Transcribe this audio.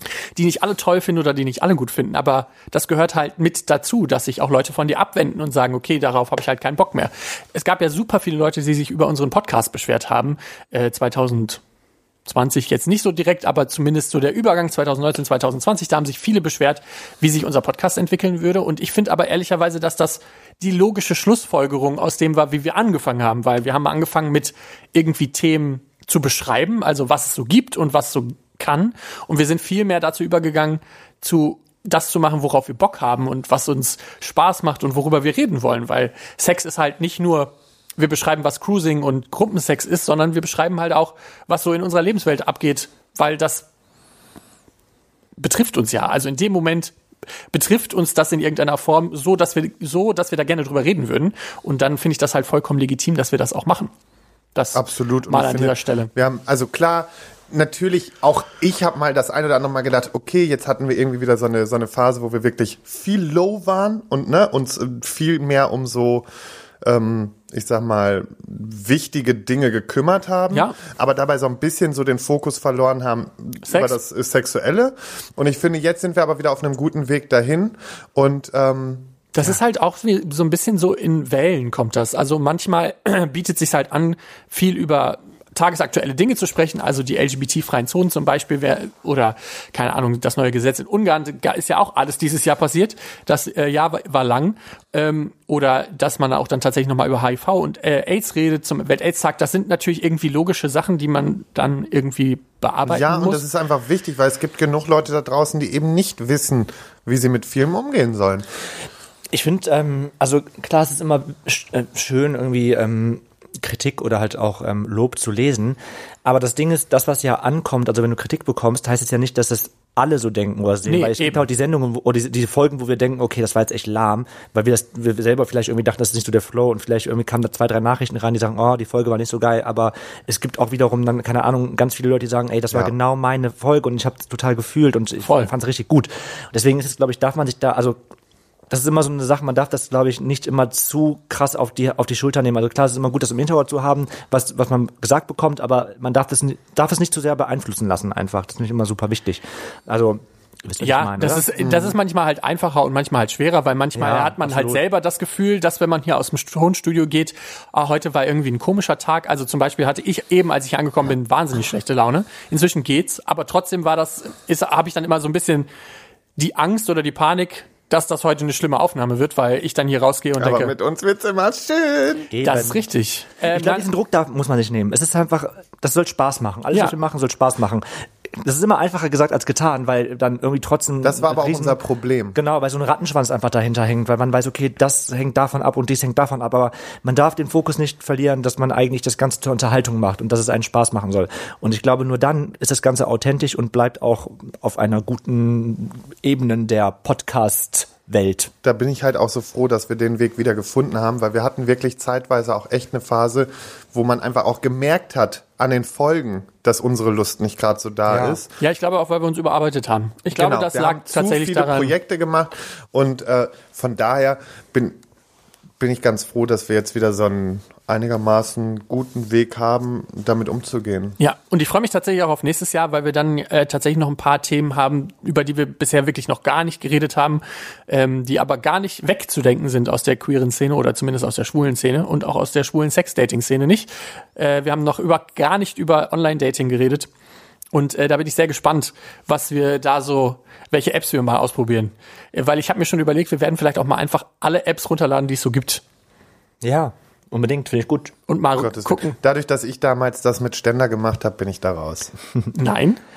die nicht alle toll finden oder die nicht alle gut finden. Aber das gehört halt mit dazu, dass sich auch Leute von dir abwenden und sagen, okay, darauf habe ich halt keinen Bock mehr. Es gab ja super viele Leute, die sich über unseren Podcast beschwert haben, äh, 2020 jetzt nicht so direkt, aber zumindest so der Übergang 2019, 2020, da haben sich viele beschwert, wie sich unser Podcast entwickeln würde. Und ich finde aber ehrlicherweise, dass das die logische Schlussfolgerung aus dem war, wie wir angefangen haben, weil wir haben angefangen mit irgendwie Themen zu beschreiben, also was es so gibt und was so kann. Und wir sind viel mehr dazu übergegangen, zu das zu machen, worauf wir Bock haben und was uns Spaß macht und worüber wir reden wollen, weil Sex ist halt nicht nur wir beschreiben, was Cruising und Gruppensex ist, sondern wir beschreiben halt auch, was so in unserer Lebenswelt abgeht, weil das betrifft uns ja. Also in dem Moment betrifft uns das in irgendeiner Form so, dass wir so, dass wir da gerne drüber reden würden. Und dann finde ich das halt vollkommen legitim, dass wir das auch machen. Das Absolut. Mal an finde, dieser Stelle. Wir haben, also klar, natürlich, auch ich habe mal das eine oder andere Mal gedacht, okay, jetzt hatten wir irgendwie wieder so eine, so eine Phase, wo wir wirklich viel low waren und ne, uns äh, viel mehr um so, ähm, ich sag mal, wichtige Dinge gekümmert haben, Ja. aber dabei so ein bisschen so den Fokus verloren haben Sex. über das äh, Sexuelle. Und ich finde, jetzt sind wir aber wieder auf einem guten Weg dahin und ähm, Das ist halt auch so ein bisschen so in Wellen kommt das. Also manchmal bietet sich halt an, viel über tagesaktuelle Dinge zu sprechen, also die LGBT-freien Zonen zum Beispiel, wär, oder keine Ahnung, das neue Gesetz in Ungarn, ist ja auch alles dieses Jahr passiert. Das äh, Jahr war, lang. Ähm, oder dass man auch dann tatsächlich nochmal über HIV und äh, AIDS redet zum Welt-AIDS-Tag. Das sind natürlich irgendwie logische Sachen, die man dann irgendwie bearbeiten Ja, und muss. das ist einfach wichtig, weil es gibt genug Leute da draußen, die eben nicht wissen, wie sie mit Filmen umgehen sollen. Ich finde, ähm, also klar, es ist immer sch äh, schön, irgendwie ähm, Kritik oder halt auch ähm, Lob zu lesen. Aber das Ding ist, das, was ja ankommt, also wenn du Kritik bekommst, heißt es ja nicht, dass das alle so denken oder sehen. Nee, weil es gibt eben. auch die Sendungen oder diese, diese Folgen, wo wir denken, okay, das war jetzt echt lahm, weil wir das, wir selber vielleicht irgendwie dachten, das ist nicht so der Flow und vielleicht irgendwie kamen da zwei, drei Nachrichten rein, die sagen, oh, die Folge war nicht so geil, aber es gibt auch wiederum dann, keine Ahnung, ganz viele Leute, die sagen, ey, das war Ja. genau meine Folge und ich habe total gefühlt und ich fand es richtig gut. Und deswegen ist es, glaube ich, darf man sich da, also das ist immer so eine Sache, man darf das, glaube ich, nicht immer zu krass auf die, auf die Schulter nehmen. Also klar, es ist immer gut, das im Hintergrund zu haben, was, was man gesagt bekommt, aber man darf das, darf es nicht zu sehr beeinflussen lassen einfach. Das ist nicht immer super wichtig. Also, Ja, meine, das oder? ist, das ist manchmal halt einfacher und manchmal halt schwerer, weil manchmal Ja, hat man halt absolut. selber das Gefühl, dass wenn man hier aus dem Tonstudio geht, ah, heute war irgendwie ein komischer Tag. Also zum Beispiel hatte ich eben, als ich angekommen bin, wahnsinnig schlechte Laune. Inzwischen geht's, aber trotzdem war das, ist, habe ich dann immer so ein bisschen die Angst oder die Panik, dass das heute eine schlimme Aufnahme wird, weil ich dann hier rausgehe und Aber denke, mit uns wird's immer schön. Eben. das ist richtig. Ähm, Ich glaube, nein- diesen Druck da muss man nicht nehmen. Es ist einfach, das soll Spaß machen. Alles, Ja. was wir machen, soll Spaß machen. Das ist immer einfacher gesagt als getan, weil dann irgendwie trotzdem. Das war aber auch riesen- unser Problem. Genau, weil so ein Rattenschwanz einfach dahinter hängt, weil man weiß, okay, das hängt davon ab und dies hängt davon ab, aber man darf den Fokus nicht verlieren, dass man eigentlich das Ganze zur Unterhaltung macht und dass es einen Spaß machen soll. Und ich glaube, nur dann ist das Ganze authentisch und bleibt auch auf einer guten Ebene der Podcast-Welt. Da bin ich halt auch so froh, dass wir den Weg wieder gefunden haben, weil wir hatten wirklich zeitweise auch echt eine Phase, wo man einfach auch gemerkt hat an den Folgen, dass unsere Lust nicht gerade so da Ja. ist. ja, ich glaube auch, weil wir uns überarbeitet haben. Ich glaube, das wir lag haben zu tatsächlich viele daran. Projekte gemacht und äh, von daher bin bin ich ganz froh, dass wir jetzt wieder so einen einigermaßen guten Weg haben, damit umzugehen. Ja, und ich freue mich tatsächlich auch auf nächstes Jahr, weil wir dann äh, tatsächlich noch ein paar Themen haben, über die wir bisher wirklich noch gar nicht geredet haben, ähm, die aber gar nicht wegzudenken sind aus der queeren Szene oder zumindest aus der schwulen Szene und auch aus der schwulen Sex-Dating-Szene nicht. Äh, wir haben noch über gar nicht über Online-Dating geredet. Und äh, da bin ich sehr gespannt, was wir da so, welche Apps wir mal ausprobieren. Äh, weil ich habe mir schon überlegt, wir werden vielleicht auch mal einfach alle Apps runterladen, die es so gibt. Ja, unbedingt, finde ich gut. Und mal Gottes gucken. Willen. Dadurch, dass ich damals das mit Ständer gemacht habe, bin ich da raus. Nein.